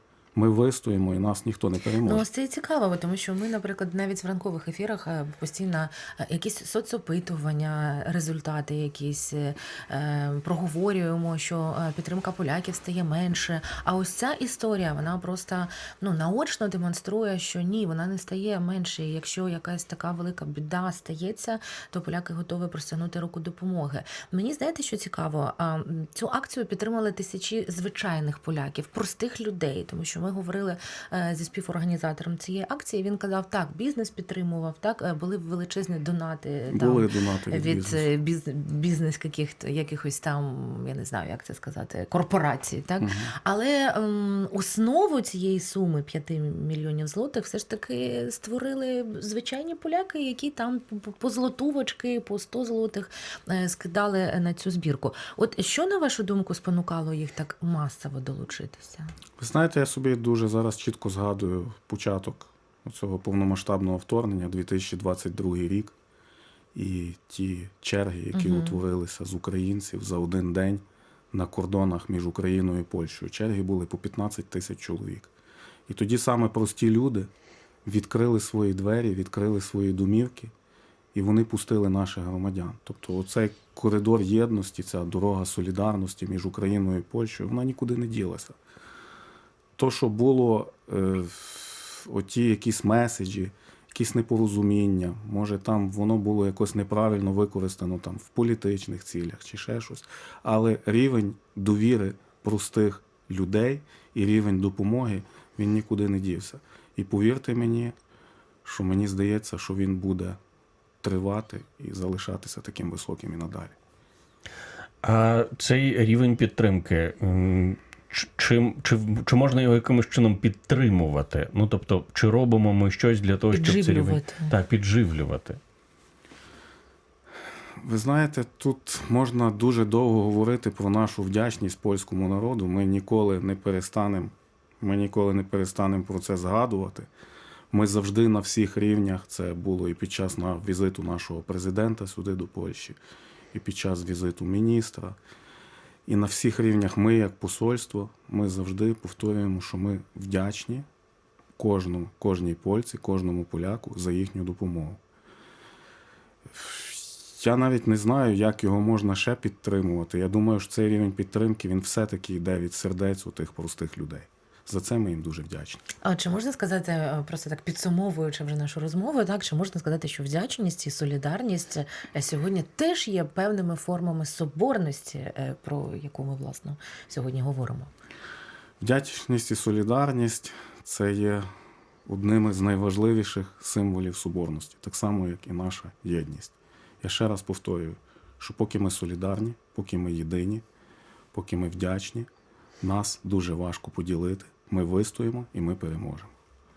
ми вистоїмо і нас ніхто не переможе. Ну, ось це і цікаво, тому що ми, наприклад, навіть в ранкових ефірах е, постійно е, якісь соцопитування, результати якісь е, е, проговорюємо, що підтримка поляків стає менше. А ось ця історія, вона просто ну, наочно демонструє, що ні, вона не стає менше. Якщо якась така велика біда стається, то поляки готові простягнути руку допомоги. Мені знаєте, що цікаво, цю акцію підтримали тисячі звичайних поляків, простих людей, тому що ми говорили е, зі співорганізатором цієї акції. Він казав, так, бізнес підтримував, так е, були величезні донати там, донати від, від е, бізнес яких-то якихось там, я не знаю, як це сказати, корпорацій. Так? Мгм. Але ем, основу цієї суми 5 мільйонів злотих все ж таки створили звичайні поляки, які там по- злотувочки, по 100 злотих скидали на цю збірку. От що на вашу думку спонукало їх так масово долучитися? Ви знаєте, я собі дуже зараз чітко згадую початок цього повномасштабного вторгнення, 2022 рік, і ті черги, які Мгм. утворилися з українців за один день на кордонах між Україною і Польщею. Черги були по 15 тисяч чоловік. І тоді саме прості люди відкрили свої двері, відкрили свої домівки, і вони пустили наших громадян. Тобто, оцей коридор єдності, ця дорога солідарності між Україною і Польщею, вона нікуди не ділася то, що було е, оті якісь меседжі, якісь непорозуміння, може там воно було якось неправильно використано там в політичних цілях чи ще щось. Але рівень довіри простих людей і рівень допомоги він нікуди не дівся. І повірте мені, що мені здається, що він буде тривати і залишатися таким високим і надалі. А цей рівень підтримки. Чи, чи, чи можна його якимось чином підтримувати? Ну тобто, чи робимо ми щось для того, щоб рівень Підживлювати. так, підживлювати? Ви знаєте, тут можна дуже довго говорити про нашу вдячність польському народу. Ми ніколи не перестанемо, ми ніколи не перестанемо про це згадувати. Ми завжди на всіх рівнях. Це було і під час візиту нашого президента сюди до Польщі, і під час візиту міністра. І на всіх рівнях ми, як посольство, ми завжди повторюємо, що ми вдячні кожному, кожній польці, кожному поляку за їхню допомогу. Я навіть не знаю, як його можна ще підтримувати. Я думаю, що цей рівень підтримки він все-таки йде від сердець у тих простих людей. За це ми їм дуже вдячні. А чи можна сказати, е, просто так підсумовуючи вже нашу розмову, так чи можна сказати, що вдячність і солідарність е, сьогодні теж є певними формами соборності, е, про яку ми власне сьогодні говоримо? Вдячність і солідарність це є одним із найважливіших символів соборності, так само, як і наша єдність. Я ще раз повторюю, що поки ми солідарні, поки ми єдині, поки ми вдячні, нас дуже важко поділити. Ми вистоїмо і ми переможемо.